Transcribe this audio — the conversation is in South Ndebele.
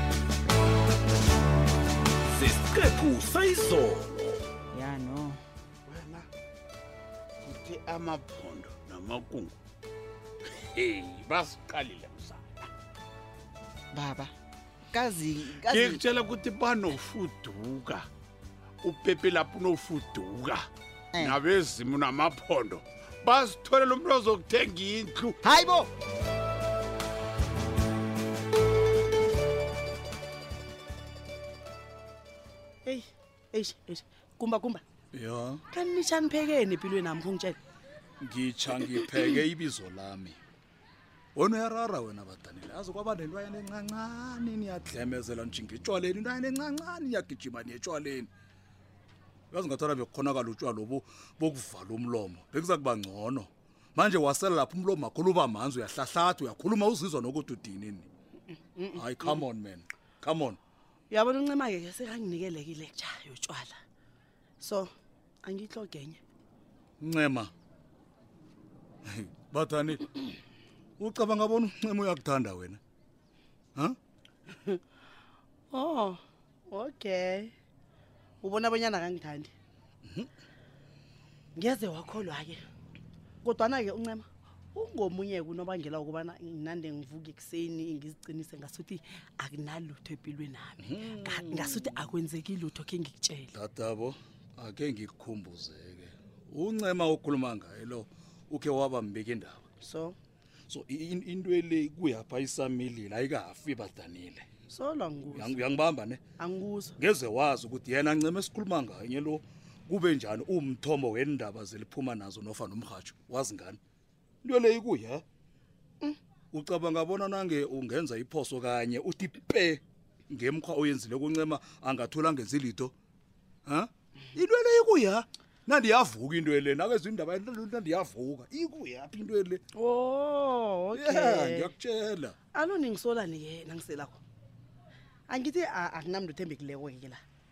sesiqephu sayizolo ya no wena uthi amaphondo namakungu hey basiqalile msana baba kazi kazi ngikutshela ukuthi banofuduka upepe lapho unofuduka Eh. nabezimu namaphondo bazitholela umuntu ozokuthenga indlu hayi bo eyi eyi eyi kumba kumba ya kanitshani phekeni empilweni nami khongitshela ngitsha ngipheke ibizo lami wena uyarara wena badanile azi kwaba nentwayana encancane niyadlemezela njinga etshwaleni intwayana encancane niyagijima niyetshwaleni yazi ngathana bekukhonakala utshwalo bokuvala umlomo bekuza kuba ngcono manje wasela lapho umlomo akhulu uba manzi uyahlahlatha uyakhuluma uzizwa nokuthi udinini hayi come on man come on uyabona uncema-ke ke sekanginikele kilecture yotshwala so angihlogenye ncema bathani ucabanga bona uncema uyakuthanda wena ha oh okay ubona abanyana kangithandi mhm. ngeze wakholwa-ke kodwana-ke uncema ungomunye kunobangela wokubana nginande ngivuke ekuseni ngiziqinise ngasuthi akunalutho empilweni nami hmm. ngasuthi akwenzeki lutho khe ngikutshele dadabo ake ngikukhumbuzeke uncema okhuluma ngaye lo ukhe waba mbeki indaba so so into le kuyapha isamilile ayikafi badanile sola ngikuzwa Uyang- uyangibamba ne angikuzwa ngeze wazi ukuthi yena ncema esikhuluma nganye lo kube njani uwumthombo wendaba zeliphuma nazo nofana umrhatsho wazi ngani into le ikuya Mm. ucabanga bona nange ungenza iphoso kanye uthi pe ngemkhwa oyenzile kuncema angathula angenzi litho ha into le ikuya nandiyavuka into ele nakezwa indaba nandiyavuka ikuyaphi into ele o oh, okay. yeah, ngiyakutshela alo ningisolani ke nangiselakho angithi akunamntu othembekileko ke la